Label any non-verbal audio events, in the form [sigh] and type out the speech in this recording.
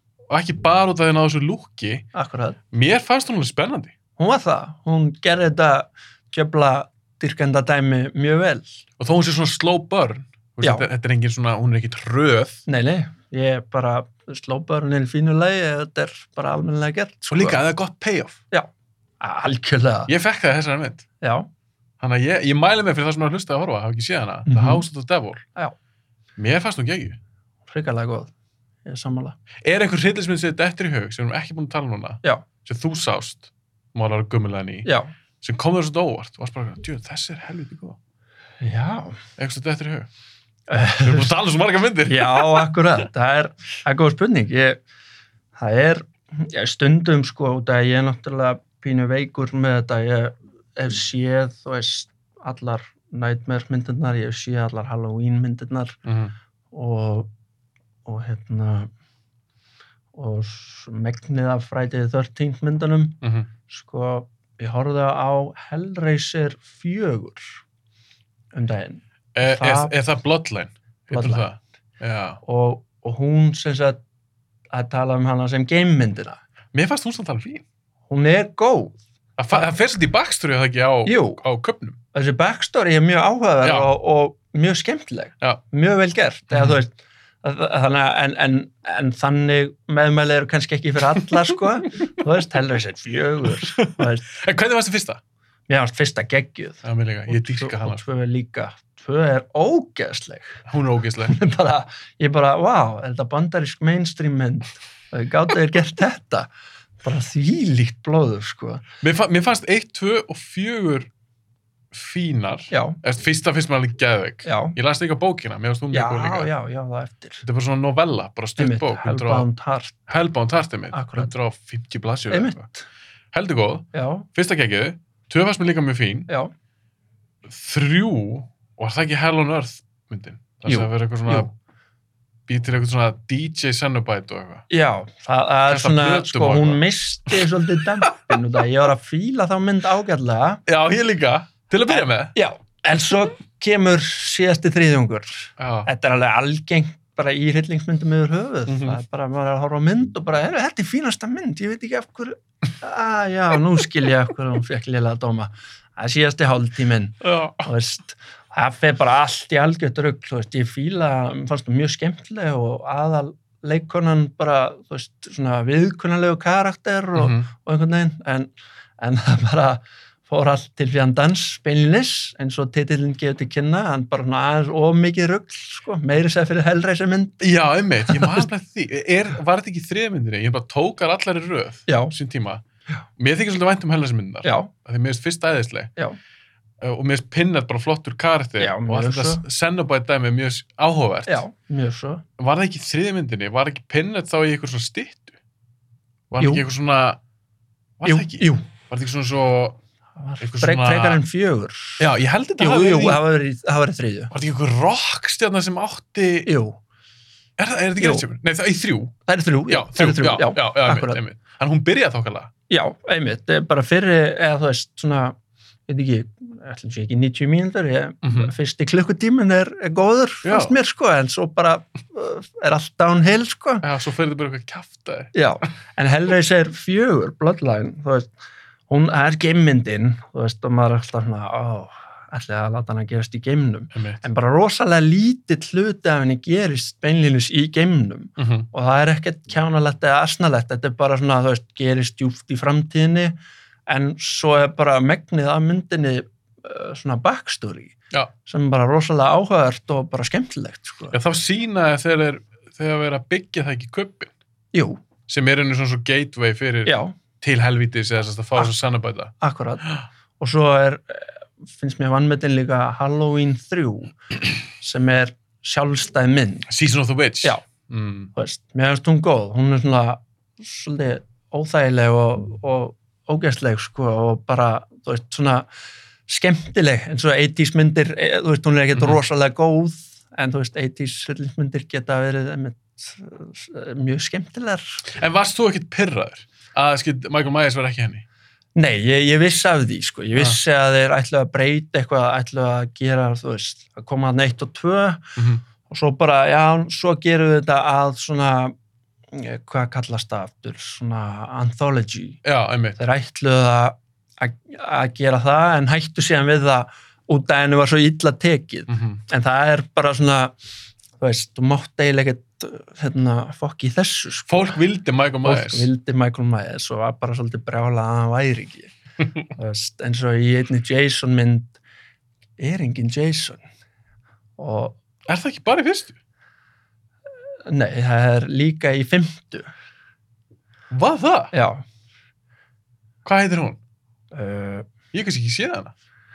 og ekki bara út af því að ná þessu lúki akkurat. mér fannst hún alveg spennandi Hún var það. Hún gerði þetta tjöfla dyrkenda dæmi mjög vel. og þó hún sé svona slow burn þú veist, Já. þetta, þetta er engin svona, hún er ekki tröð Nei, nei, ég er bara slópaður hún í fínulegi eða þetta er bara almennilega gert sko. Svo líka að það er gott payoff. algjörlega, Ég fekk það í þessari mynd. já, Þannig að ég, ég mæli mig fyrir það sem er að hlusta að horfa, hafa ekki séð hana. Mhm. The House of the Devil. Já. Mér fannst hún gegju. hrikalega góð ég er sammála, Er einhver hryllismynd sem þetta eftir í hug, sem við erum ekki búin að tala um núna, Já. sem þú sást, málar gummilegan í, já sem kom þér svona óvart og varst bara, djú, þessi er helviti góð. já, Eitthvað þetta eftir [laughs] í hug. Við erum búin að tala um svo marga myndir. já, akkurat það er, það er góð spurning ég, það er, ég stundum sko, út af að ég er náttúrulega pínu veikur með þetta, ég hef séð, þú veist, allar Nightmare myndirnar, ég hef séð allar Halloween myndirnar Mhm. og, og hérna og s- megnið af frætiði 13 myndunum Mhm. sko, ég horfði á Hellraiser 4 um daginn Er Það- E, er- er það Bloodline? Heitir Bloodline. það? Já. og, og hún sem sagt að tala um hana sem gamemyndina Mér fannst hún samt alveg fín. hún er góð, Það fa- það fer svolítið í backstory, er það ekki, á, jú á köpnum. þessi backstory er mjög Já. áhugaverð og, og mjög skemmtileg, Já. mjög vel gert eða Mhm. þú veist að- að- þannig að en, en, en þannig meðmæli eru kannski ekki fyrir alla sko, þú veist, heldur þessi fjögur, þú veist, En hvernig varst það fyrsta? mér varst fyrsta geggjuð Já, mér líka. Ég Og tvö- dýrka hana. og sko. tvö er líka, tvö er ógeðsleg [laughs] Hún er ógeðsleg. bara, ég bara, wow, er þetta bandarísk mainstream mynd, gátu þér gert þetta, bara þvílíkt blóður sko, Mér, fa mér fannst 1, 2 og 4 fínar. já, Eftir fyrsta finnst mér alveg geðveik. já Ég las líka bókina, mér varst hún já, mjög góð líka. já, já, það á eftir Þetta er bara svona novella, bara stutt einmitt, bók. Hellbound Heart, Hellbound Heart, einmitt. Akkúrat. 150 blaðsjur. eða eitthvað. einmitt Heldur góð. já, Fyrsta geggið. Tvö fannst mér líka mjög fín. já, Þrjú, var það ekki Hell on Earth myndin? Það Jú, sem að vera eitthvað svona, jú. býr til eitthvað svona DJ Cenobite og eitthvað. já, það það er Kasta svona, plötum sko, og hún eitthvað. misti svolítið dampin út af, ég var að fíla þá mynd ágætlega, Já, ég líka. Til að byrja með. já, en svo kemur síðasti þriðjungur, Já. þetta er alveg algengt bara í hryllingsmyndum yfir höfuð, Mhm. það er bara, maður er að horfa á mynd og bara, "Heyrðu, þetta er fínasta mynd, ég veit ekki af hverju, [laughs] að já, nú skil ég af hverju hún fekk liðlega dóma, það er síðasti hálftíminn, Já. þú veist, það fer bara allt í algjört rugg, þú veist, ég fíla, mér fannst það mjög skemmtileg og aðal leikonan bara, þú veist, svona viðkunnalegu karakter og, Mhm. og einhvern veginn, en, en [laughs] það bara fór allt til fjandans beinlinis, eins og titillin gefur til kynna, hann bara svona aðeins of mikið rugg, sko, meiri sér fyrir hellreisa mynd. Já, einmitt, ég maður bara því. Er, var þetta ekki þriðmyndinni? Ég bara tókar allar í röð Já, á sín tíma. Mér þykir svolítið vænt um hellasmyndinar. já, Því mér finnst fyrst æðisleg. Já. Uh, Og mér finnst pinnat bara flottur karakter. Já, og mjög allt svo. þetta sennabæði dæmi er mjög áhugavert. já, mjög svo. Var það ekki í þriðmyndinni? Var ekki pinnat þá í eitthvað svona styttu? Var Jú. það ekki eitthvað svona... Var jú, það ekki? jú, Var það ekki svona svo... það var Eitthvað frek, svona- frekar en fjögur. Já, ég held þetta jú, hafi jú, verið í- það var verið, það var verið þriðju. Var þetta ekki eitthvað rockstjarna sem átti... Jú, Er, það- er þetta ekki Jú. Richard? Nei, það er í þrjú. það eru þrjú, Já, það þrjú, eru þrjú, já, já, já, einmitt, akkurat. einmitt. En hún byrjaði þókala. Já, einmitt, eh, bara fyrir, eða þú veist, svona, veit ekki, ætlum sé ekki 90 mínútur, ég, Mm fyrsti klukkutímin er, er góður, Já. fannst mér, sko, en svo bara uh, er allt downhill, sko. Já, svo fyrir þetta bara eitthvað kjaftaði. Já, en Hellraiser fjögur, Bloodline, þú veist, hún það er geimmyndin, þú veist, og maður er alltaf svona, ó, ætlaði að láta hana gerast í geimnum. Einmitt. En bara rosalega lítill hluti af henni gerist beinlinus í geimnum Mm -hmm. og það er ekkert kjánalegt eða asnalegt, þetta er bara svona, þú veist, gerist djúft í framtíðinni en svo er bara megnið af myndinni uh, svona backstory Já. sem er bara rosalega áhugavert og bara skemmtilegt, sko. Já, þá sínaði þegar þeir þegar verið að byggja það ekki köpin Jú, sem er einu svona svo gateway fyrir já, Ah. til helvítis eða þess að fá þess að sannabæta. akkurat. Og svo er, eh, finnst mér vannmyndin líka Halloween 3 sem er sjálfstæð mynd, Season of the Witch. Já. Mm. þú veist, mér finnst hún góð, hún er svona svolítið óþægileg og, og ógæstleg, sko, og bara, þú veist, svona skemmtileg, eins og 80s myndir, eh, þú veist, hún er ekkert Mhm. rosalega góð, en þú veist, 80s hryllingsmyndir geta verið einmitt, eh, mjög skemmtilegar. En varst þú ekkit pirraður að skil, Michael Myers var ekki henni? Nei, ég, ég vissi af því, sko, ég vissi að þeir ætlu að breyta eitthvað, ætlu að gera, þú veist, að koma hann eitt og tvö, Mm -hmm. og svo bara, já, svo gerum við þetta að svona, eh, hvað kallast það aftur, svona anthology. Já, einmitt. Þeir ætluðu að- að að gera það en hættu síðan við það út af henni var svo illa tekið. Mm -hmm. En það er bara svona, þú þú veist, þú mátt eiginlega ekkert hérna, fokk í þessu sko. Fólk vildi Michael Myers. Fólk vildi Michael Myers og var bara svolítið brjála að hann væri ekki Þú veist, eins og í einni Jason mynd er engin Jason og Er það ekki bara í fyrstu? nei, það er líka í fymtu Var það? já Hvað heitir hún? uh, Ég kannski ekki séð hana.